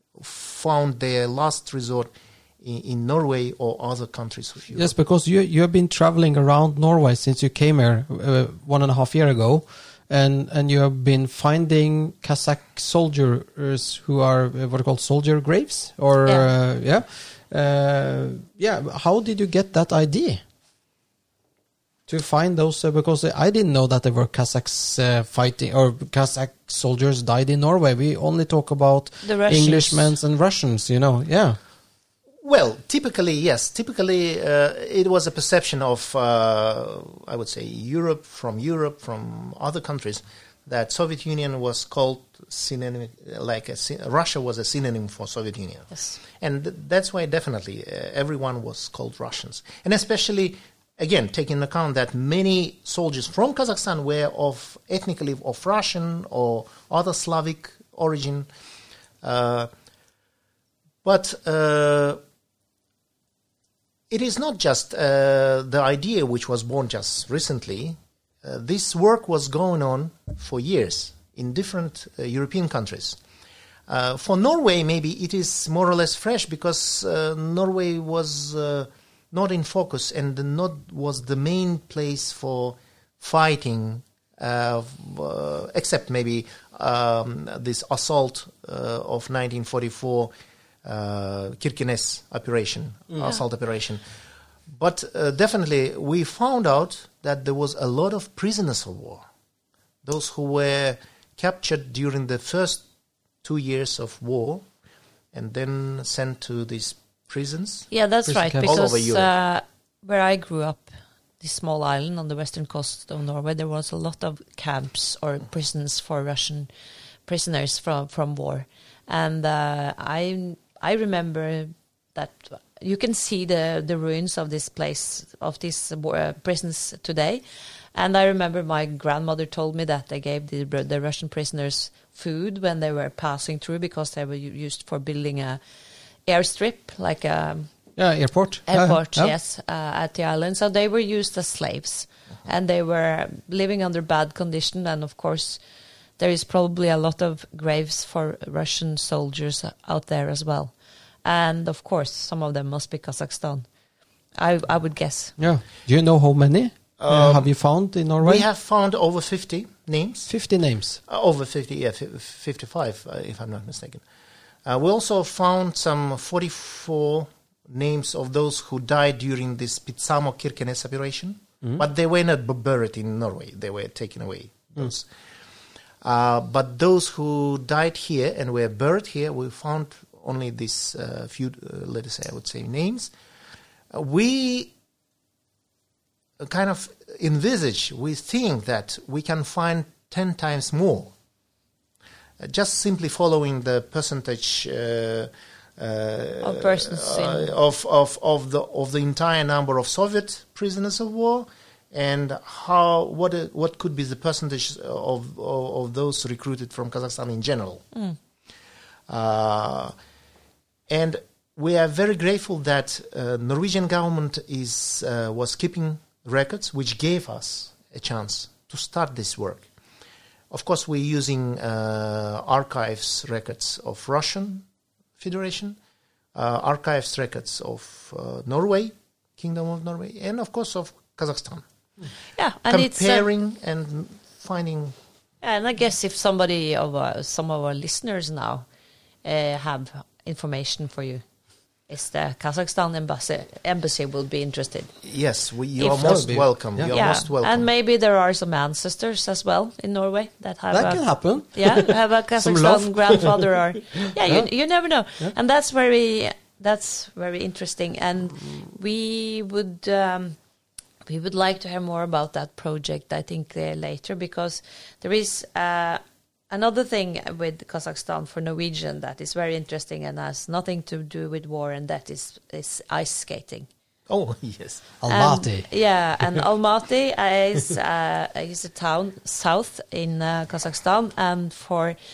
found their last resort in, in Norway or other countries of Europe. Yes, because you you have been traveling around Norway since you came here uh, one and a half year ago, and and you have been finding Kazakh soldiers who are uh, what are called soldier graves, or Yeah. uh, yeah, uh, yeah. How did you get that idea? To find those, uh, because I didn't know that there were Kazakhs uh, fighting or Kazakh soldiers died in Norway. We only talk about The Englishmen and Russians, you know. Yeah, Well, typically, yes. Typically, uh, it was a perception of, uh, I would say, Europe, from Europe, from other countries, that Soviet Union was called synonym, like a, Russia was a synonym for Soviet Union. Yes. And that's why definitely uh, everyone was called Russians. And especially, again, taking into account that many soldiers from Kazakhstan were of ethnically of Russian or other Slavic origin. Uh, but uh, it is not just uh, the idea which was born just recently. Uh, this work was going on for years in different uh, European countries. Uh, for Norway, maybe it is more or less fresh because uh, Norway was uh, not in focus and not was the main place for fighting, except maybe um, this assault of 1944 uh, Kirkenes operation, assault operation. But uh, definitely, we found out that there was a lot of prisoners of war. Those who were captured during the first two years of war and then sent to these prisons. Yeah, that's Prison right. camps. All over Because uh, where I grew up, this small island on the western coast of Norway, there was a lot of camps or prisons for Russian prisoners from from war, and uh, I I remember that you can see the the ruins of this place of these uh, prisons today. And I remember my grandmother told me that they gave the, the Russian prisoners food when they were passing through because they were used for building a airstrip, like a yeah, airport, airport, yeah. yes, uh, at the island. So they were used as slaves, and they were living under bad condition. And of course, there is probably a lot of graves for Russian soldiers out there as well. And of course, some of them must be Kazakhstan. I I would guess. Yeah. Do you know how many uh, Um, have you found in Norway? We have found over 50 names. 50 names. Uh, over 50, yeah, fi- 55, uh, if I'm not mistaken. Uh, we also found some 44 names of those who died during this Petsamo Kirkenes operation, but they were not buried in Norway. They were taken away. Those. Uh, but those who died here and were buried here, we found only these uh, few, uh, let us say, I would say, names. Uh, we kind of envisage, we think that we can find 10 times more. Uh, just simply following the percentage uh, uh, Of persons uh, of, of, of, the, of the entire number of Soviet prisoners of war and how what what could be the percentage of, of, of those recruited from Kazakhstan in general. Uh, and we are very grateful that uh, Norwegian government is uh, was keeping records, which gave us a chance to start this work. Of course, we're using uh, archives records of Russian Federation, uh, archives records of uh, Norway, Kingdom of Norway, and of course of Kazakhstan. Yeah, and it's uh, Comparing and finding and I guess if somebody of uh, some of our listeners now uh, have information for you, is the Kazakhstan embassy embassy will be interested. yes, we, you If- are most be- welcome. yeah. You are yeah, most welcome. and maybe there are some ancestors as well in Norway that have That a, can happen. yeah have a Some Kazakhstan grandfather or yeah, Yeah. You, you never know, and that's very that's very interesting, and we would. Um, we would like to hear more about that project, I think, uh, later, because there is uh, another thing with Kazakhstan for Norwegian that is very interesting and has nothing to do with war, and that is, is ice skating. oh yes, Almaty. And- yeah, and Almaty is uh, is a town south in uh, Kazakhstan, and for